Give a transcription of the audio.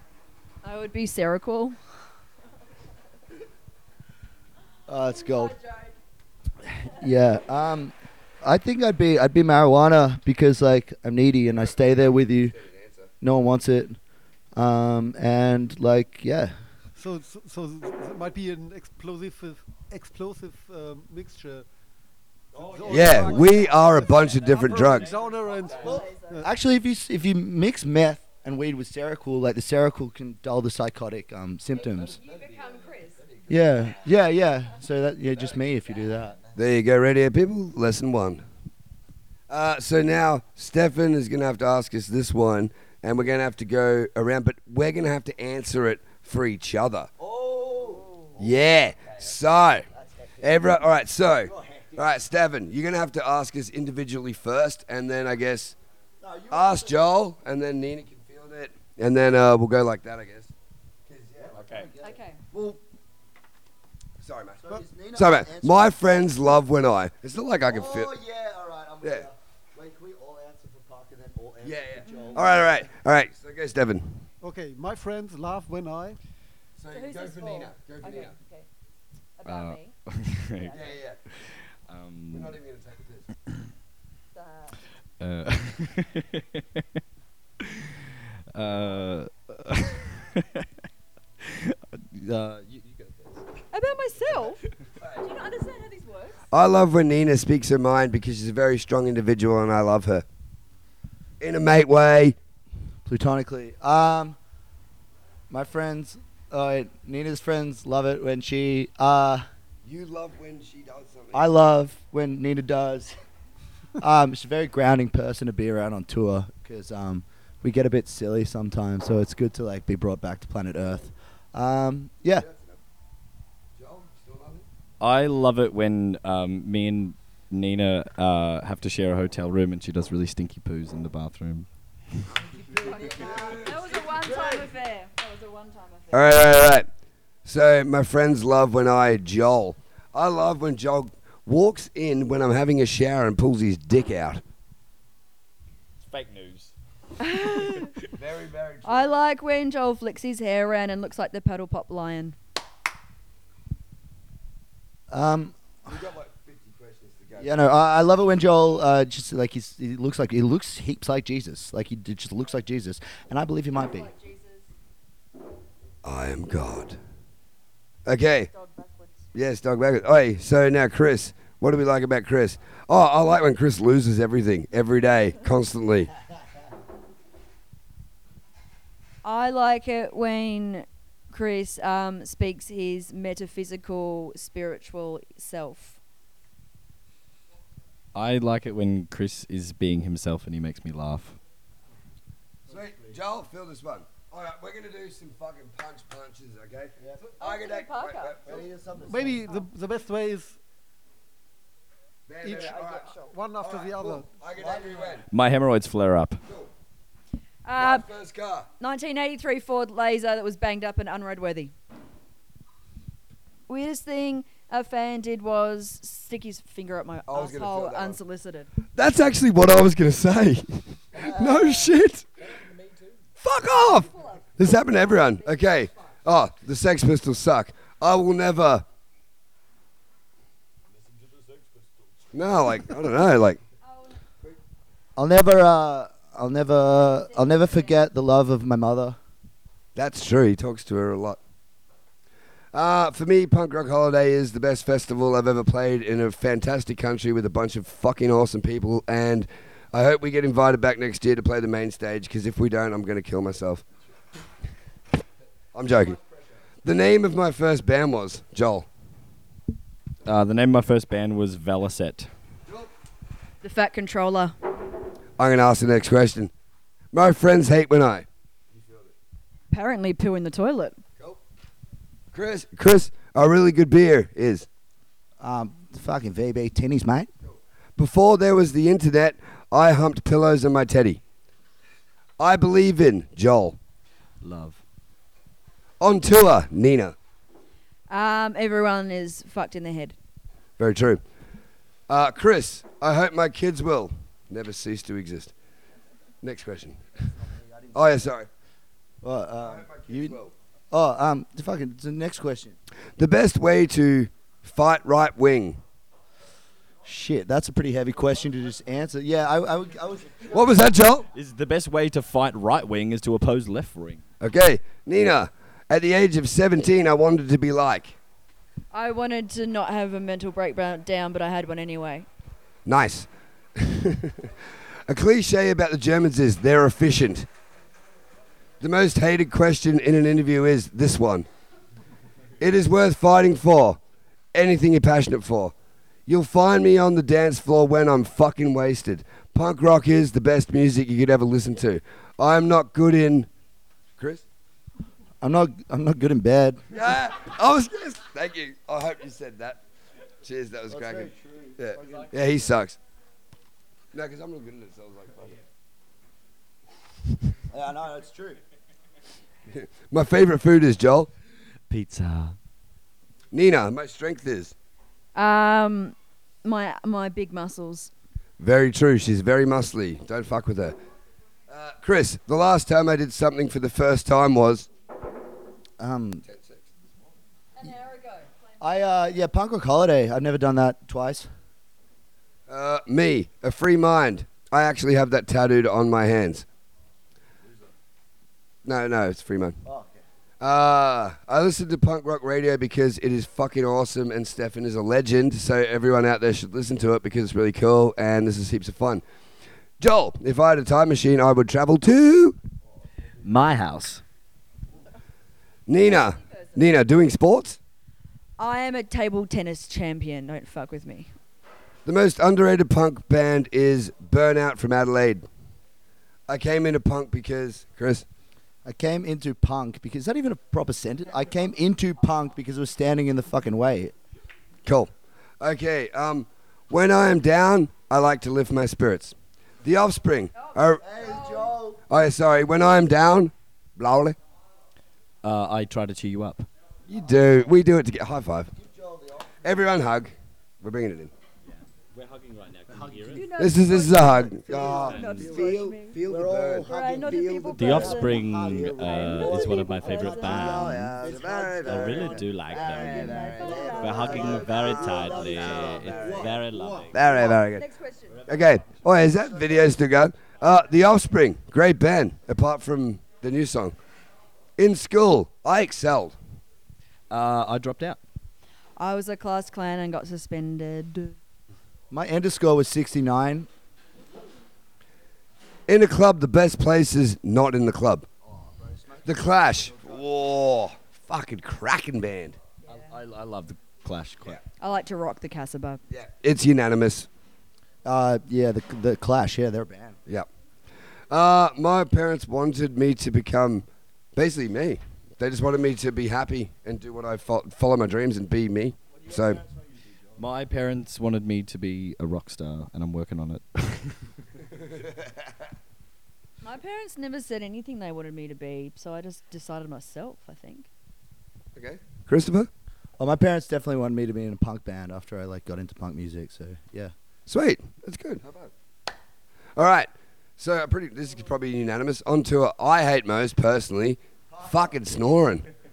I would be Seroquel. Oh, it's gold. Yeah. Um, I think I'd be I'd be marijuana because like I'm needy and I stay there with you. No one wants it. Um, and like yeah, So, so, so th- th- it might be an explosive, explosive um, mixture. Yeah, we are a bunch of different drugs. Downer and uh, actually, if you s- if you mix meth and weed with Seroquel, like the Seroquel can dull the psychotic um symptoms. You become Chris. Yeah. Yeah. Yeah. So that yeah, just me if you do that. There you go, radio people. Lesson one. Uh, so now Stefan is going to have to ask us this one, and we're going to have to go around, but we're going to have to answer it for each other. Oh. Yeah. So, everyone. All right. So, all right, Stefan, you're going to have to ask us individually first, and then I guess ask Joel, and then Nina can field it, and then uh, we'll go like that, I guess. Okay. Okay. Sorry, mate. Sorry, mate. My friends love when I. It's not like I can feel. Oh, yeah, all right. I'm with Yeah. ya. Wait, can we all answer for Parker then all answer Yeah, yeah. All right, all right, all right. So go, Stefan. okay, my friends laugh when I. So, who's go this for for? Nina. Go for Okay. Nina. okay. About Uh, me. Yeah, yeah. We're um, not even gonna take this. So that. Uh, uh, uh, you, you go first. About myself? Do you not understand how this works? I love when Nina speaks her mind because she's a very strong individual and I love her. In a mate way. Platonically. Um, my friends, uh, Nina's friends love it when she. Uh, You love when she does something. I love when Nina does. Um, she's a very grounding person to be around on tour because um, we get a bit silly sometimes. So it's good to like be brought back to planet Earth. Um, yeah, I love it when um, me and Nina uh, have to share a hotel room and she does really stinky poos in the bathroom. That was a one time affair. That was a one time affair. All right, all right, all right. So my friends love when I Joel. I love when Joel walks in when I'm having a shower and pulls his dick out. It's fake news. Very, very. I like when Joel flicks his hair around and looks like the paddle pop lion. um, We've got like 50 questions to go. yeah. No, I, I love it when Joel uh, just like he's, he looks like he looks heaps like Jesus. Like he d- just looks like Jesus, and I believe he might be. Like Jesus, I am God. Okay. dog backwards. Yes, dog backwards. Hey, so now Chris, what do we like about Chris? Oh, I like when Chris loses everything every day, constantly. I like it when Chris um, speaks his metaphysical, spiritual self. I like it when Chris is being himself and he makes me laugh. Sweet, Joel, fill this one. All right, we're gonna do some fucking punch punches, okay? I can take Parker. wait, wait, Maybe the, the best way is wait, each, wait, all right. one after the other. I can take everyone. My hemorrhoids flare up. Uh, First car. 1983 Ford Laser that was banged up and unroadworthy. Weirdest thing a fan did was stick his finger up my I was gonna asshole fill that one. unsolicited. That's actually what I was gonna say. no shit. Fuck off. This happened to everyone. Okay. Oh, the Sex Pistols suck. I will never. No, like I don't know, like I'll never, uh, I'll never, I'll never forget the love of my mother. That's true. He talks to her a lot. Uh, for me, Punk Rock Holiday is the best festival I've ever played in a fantastic country with a bunch of fucking awesome people. And I hope we get invited back next year to play the main stage because if we don't, I'm going to kill myself. I'm joking. The name of my first band was Joel. Uh, the name of my first band was Velocet. The fat controller. I'm going to ask the next question. My friends hate when I. Apparently poo in the toilet. Chris, Chris, a really good beer is. Um, fucking VB tinnies, mate. Before there was the internet, I humped pillows on my teddy. I believe in Joel. Love. On tour, Nina. Um, everyone is fucked in the head. Very true. Uh, Chris, I hope my kids will never cease to exist. Next question. Oh, yeah, sorry. Well, um, you. will. Oh, um, the fucking the next question. The best way to fight right wing. Shit, that's a pretty heavy question to just answer. Yeah, I, I, would, I was. What was that, Joel? Is the best way to fight right wing is to oppose left wing. Okay, Nina, at the age of 17, I wanted to be like. I wanted to not have a mental breakdown, down, but I had one anyway. Nice. a cliche about the Germans is they're efficient. The most hated question in an interview is this one. It is worth fighting for. Anything you're passionate for. You'll find me on the dance floor when I'm fucking wasted. Punk rock is the best music you could ever listen to. I'm not good in. Chris? I'm not. I'm not good in bed. Yeah, I was. Yes, thank you. I hope you said that. Cheers, that was cracking. Yeah. yeah, he sucks. No, because I'm not good at it, so I was like, fuck it. Yeah, no, it's true. My favorite food is Joel. Pizza. Nina, my strength is. Um, my my big muscles. Very true. She's very muscly. Don't fuck with her. Uh, Chris, the last time I did something for the first time was. Um, An hour ago. I uh, yeah, punk rock holiday. I've never done that twice. Uh, me, a free mind. I actually have that tattooed on my hands. No, no, it's free mind. Uh, I listen to punk rock radio because it is fucking awesome, and Stefan is a legend. So everyone out there should listen to it because it's really cool, and this is heaps of fun. Joel, if I had a time machine, I would travel to My house. Nina. Nina, doing sports. I am a table tennis champion. Don't fuck with me. The most underrated punk band is Burnout from Adelaide. I came into punk because Chris. I came into punk because is that even a proper sentence? I came into punk because it was standing in the fucking way. Cool. Okay. Um, when I am down, I like to lift my spirits. The Offspring. Oh, oh sorry. When I am down, lowly. Uh, I try to cheer you up. You do. We do it to get high five. Everyone hug. We're bringing it in. We're hugging right now. Can you hear it? You know This is this is a hug. not Oh, feel, feel the burn. Right, not a people The person. Offspring uh, is one of my favorite bands. I really do like them. We're hugging very tightly. It's very loving. Very very good. Next question. Okay. Oh, is that video still going? Uh, the Offspring, great band, apart from the new song. In school, I excelled. Uh, I dropped out. I was a class clown and got suspended. My underscore was 69. In a club, the best place is not in the club. The Clash. Whoa, fucking cracking band. I, I love the Clash quite. I like to rock the Casabah. Yeah. It's unanimous. Uh, yeah, the, the Clash. Yeah, they're a band. Yep. Uh, my parents wanted me to become basically me. They just wanted me to be happy and do what I fo- follow my dreams and be me. So, My parents wanted me to be a rock star, and I'm working on it. My parents never said anything they wanted me to be, so I just decided myself, I think. okay. Christopher, Well, my parents definitely wanted me to be in a punk band after I like got into punk music. So yeah, sweet. That's good. How about? All right. So, uh, pretty. This is probably unanimous. On tour, I hate most personally. Fucking snoring.